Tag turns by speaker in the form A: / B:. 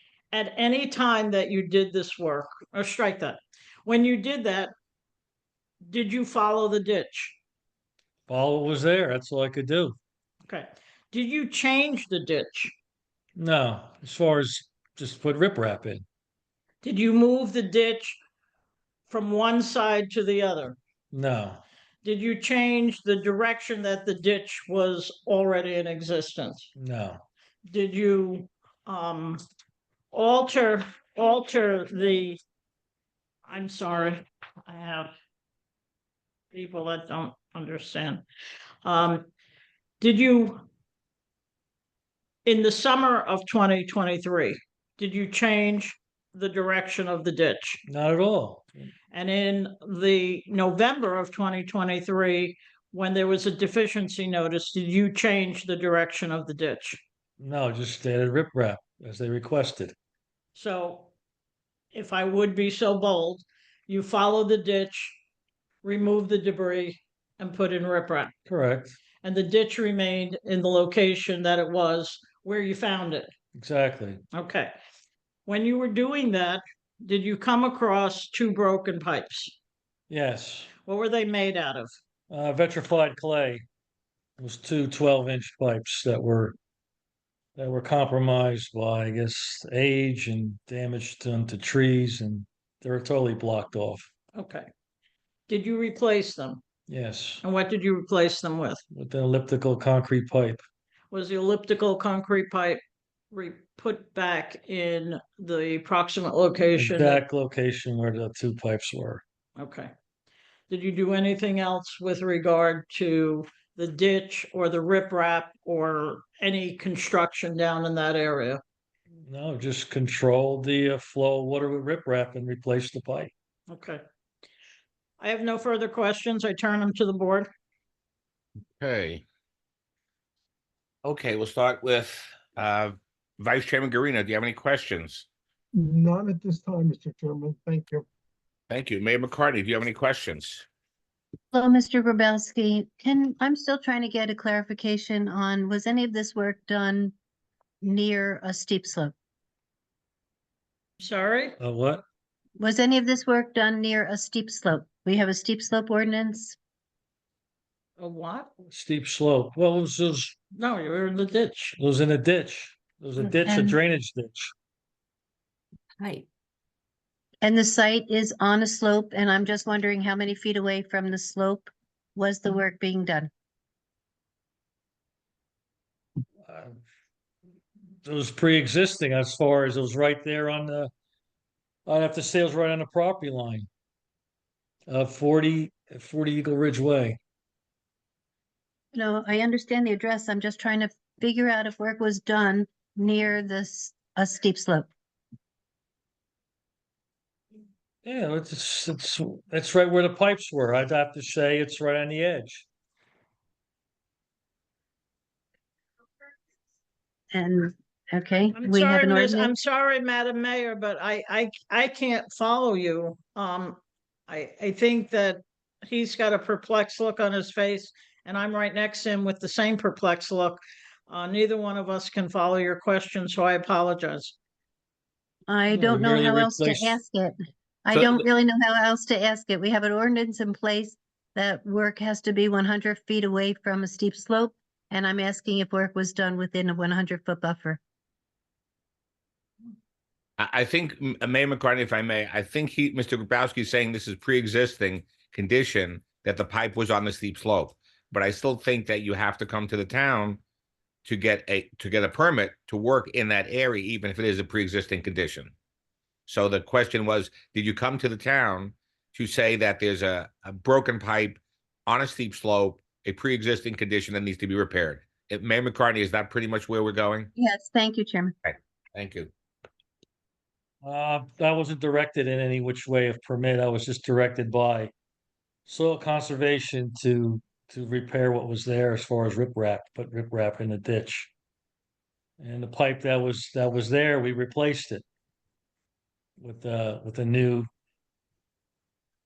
A: At any time that you did this work, or strike that, when you did that, did you follow the ditch?
B: All what was there, that's all I could do.
A: Okay. Did you change the ditch?
B: No, as far as just put riprap in.
A: Did you move the ditch from one side to the other?
B: No,
A: Did you change the direction that the ditch was already in existence?
B: no,
A: did you um alter, alter the, I'm sorry, I have people that don't understand. Um, did you in the summer of twenty twenty-three, did you change the direction of the ditch?
B: not at all.
A: And in the November of twenty twenty-three, when there was a deficiency notice, did you change the direction of the ditch?
B: No, just added riprap as they requested.
A: So if I would be so bold, you follow the ditch, remove the debris and put in riprap.
B: Correct,
A: And the ditch remained in the location that it was where you found it.
B: exactly.
A: Okay. When you were doing that, did you come across two broken pipes?
B: Yes,
A: What were they made out of?
B: uh, vitrified clay was two 12 inch pipes that were that were compromised by, I guess, age and damage done to trees, and they were totally blocked off.
A: Okay. Did you replace them?
B: Yes,
A: And what did you replace them with?
B: with an elliptical concrete pipe.
A: was the elliptical concrete pipe re- put back in the proximate location? that-
B: exact location where the two pipes were.
A: Okay. Did you do anything else with regard to the ditch or the riprap or any construction down in that area?
B: No, just control the uh, flow of water with riprap and replace the pipe.
A: Okay. I have no further questions. I turn them to the board.
C: Okay. Okay, we'll start with uh Vice Chairman Garino. Do you have any questions?
D: Not at this time, Mr. Chairman. Thank you.
C: Thank you. Mayor McCartney, do you have any questions?
E: Hello, Mr. Grabowski. Can, I'm still trying to get a clarification on, was any of this work done near a steep slope?
A: Sorry?
B: Uh, what?
E: Was any of this work done near a steep slope? We have a steep slope ordinance.
A: A what?
B: Steep slope. Well, it was, it was,
A: No, you were in the ditch.
B: it was in a ditch. It was a ditch, a
E: And-
B: drainage ditch.
E: Right. And the site is on a slope, and I'm just wondering how many feet away from the slope was the work being done?
B: Uh, It was pre-existing as far as it was right there on the, I'd have to say it was right on the property line. Uh, 40 40 Eagle Ridge Way.
E: No, I understand the address. I'm just trying to figure out if work was done near this, a steep slope.
B: Yeah, it's- it's, it's, it's right where the pipes were. I'd have to say it's right on the edge.
E: And, okay,
A: I'm
E: we have
A: sorry,
E: an
A: Miss,
E: ordinance.
A: I'm sorry, Madam Mayor, but I, I, I can't follow you. Um, I, I think that he's got a perplexed look on his face and I'm right next to him with the same perplexed look. Uh, neither one of us can follow your question, so I apologize.
E: I
B: No,
E: don't know
B: merely
E: how else to
B: replace-
E: ask it. I
C: So
E: don't
C: the-
E: really know how else to ask it. We have an ordinance in place that work has to be one hundred feet away from a steep slope. And I'm asking if work was done within a one hundred foot buffer.
C: I, I think M- uh, Mayor McCartney, if I may, I think he, Mr. Grabowski is saying this is pre-existing condition that the pipe was on the steep slope. But I still think that you have to come to the town to get a, to get a permit to work in that area, even if it is a pre-existing condition. So the question was, did you come to the town to say that there's a, a broken pipe on a steep slope, a pre-existing condition that needs to be repaired? Uh, Mayor McCartney, is that pretty much where we're going?
E: Yes, thank you, Chairman.
C: Thank you.
B: Uh, I wasn't directed in any which way of permit. I was just directed by soil conservation to, to repair what was there as far as riprap, put riprap in the ditch. And the pipe that was, that was there, we replaced it with, uh, with a new